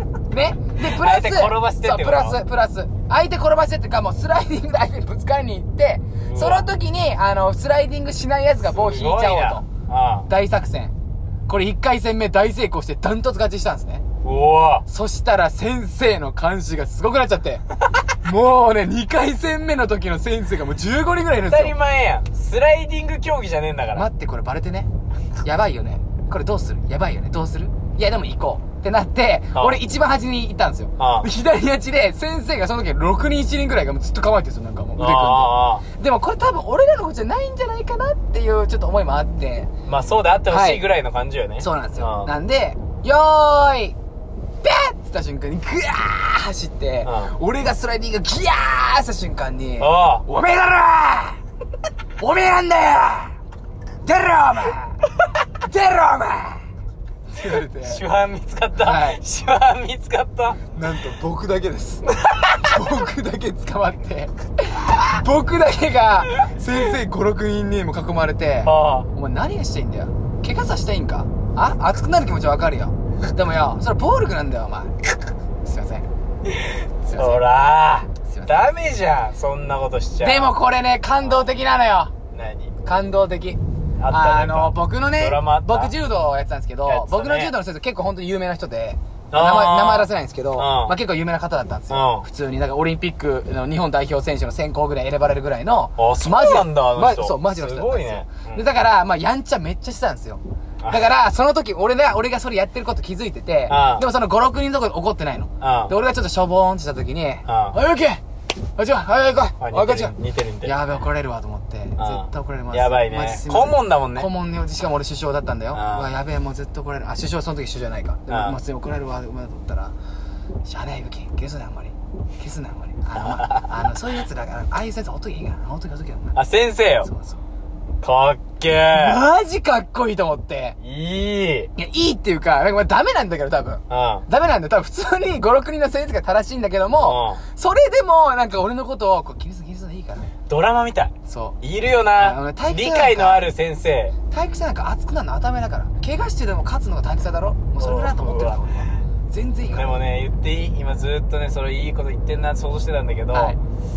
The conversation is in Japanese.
ねで、プラ相手ス、転ばしてっそう、てこプとラス、プラス。相手転ばしてってか、もうスライディングで相手にぶつかりに行って、うわその時に、あの、スライディングしない奴が棒引いちゃおうと。と大作戦。これ1回戦目大成功してダントツ勝ちしたんですね。うんうわそしたら先生の監視がすごくなっちゃ って。もうね、2回戦目の時の先生がもう15人ぐらいいるんで当たすりよ。前やんスライディング競技じゃねえんだから待って、これバレてね。やばいよね。これどうするやばいよね。どうするいや、でも行こう。ってなって、あ俺一番端に行ったんですよあ。あ左立ちで、先生がその時6人1人ぐらいがもうずっと構えてるんですよ。なんかもう腕組んあああで。でもこれ多分俺らのことじゃないんじゃないかなっていうちょっと思いもあって。あまあそうであってほはしいいぐらいの感じよねそうなんですうよ。んなんで、よーい、ペッってった瞬間に、ぐわー走って、俺がスライディングギヤーした瞬間に、あおめえだろーおめえなんだよ出ろお前出ろお前って言われて、主犯見つかった、はい主犯見つかったなんと僕だけです。僕だけ捕まって、僕だけが、先生5、6人にも囲まれて、ああお前何がしたいんだよ怪我さしたいんかあ熱くなる気持ちわかるよでもよそれ暴力なんだよお前すいませんすいまほらすいませんダメじゃんそんなことしちせゃんでもこれね感動的なのよ何感動的あったねの僕のねドラマあった僕柔道をやってたんですけど、やってたね僕の柔道の先生結構本当に有名な人で名あー前名前出せないんですけど、うんまあ、結構有名な方だったんですようん普通にだからオリンピックの日本代表選手の選考ぐらい選ばれるぐらいのあそうなんだあのマ人ジそうマジの人だったんですよすごいねうんでだから、まあ、やんちゃめっちゃしてたんですよだから、その時、俺が、俺がそれやってること気づいててう、んでもその5、6人のとこで怒ってないの。んで、俺がちょっとしょぼーんってした時に、おい、行けあ、ちょ、はい、行こう。あおい、こっ似ちてる似てる似てるやべ、怒られるわと思って、絶対怒られます。やばいねマジすません顧問だもんね顧問ね、しかも俺首相だったんだよ。ううんわ、やべえ、もう絶対怒られる。あ、首相、その時首相じゃないか。でも、うんまあ普通に怒られるわ、ごめんなと思ったら、しゃあない、武器。消すな、あんまり。消すな、あんまり。あの、 まあ、あの、そういうやつだから、ああいうやつ、音いいから、音が、音が、お前あ先生よそうそう。かっけえマジかっこいいと思って。いいうんいや、いいっていうか、なんかまあダメなんだけど、多分。ダメなんだよ。多分普通に5、6人の先生が正しいんだけども、それでも、なんか俺のことを、こう、気にする気にするのいいから。ドラマみたいそう。いるよあな俺体育理なんか解のある先生体育祭なんか熱くなるの頭だから。怪我してでも勝つのが体育祭だろもうそれぐらいだと思ってるから、おう俺は。全然いいかでらもね言っていい今ずっとねそれいいこと言ってんなって想像してたんだけど、はい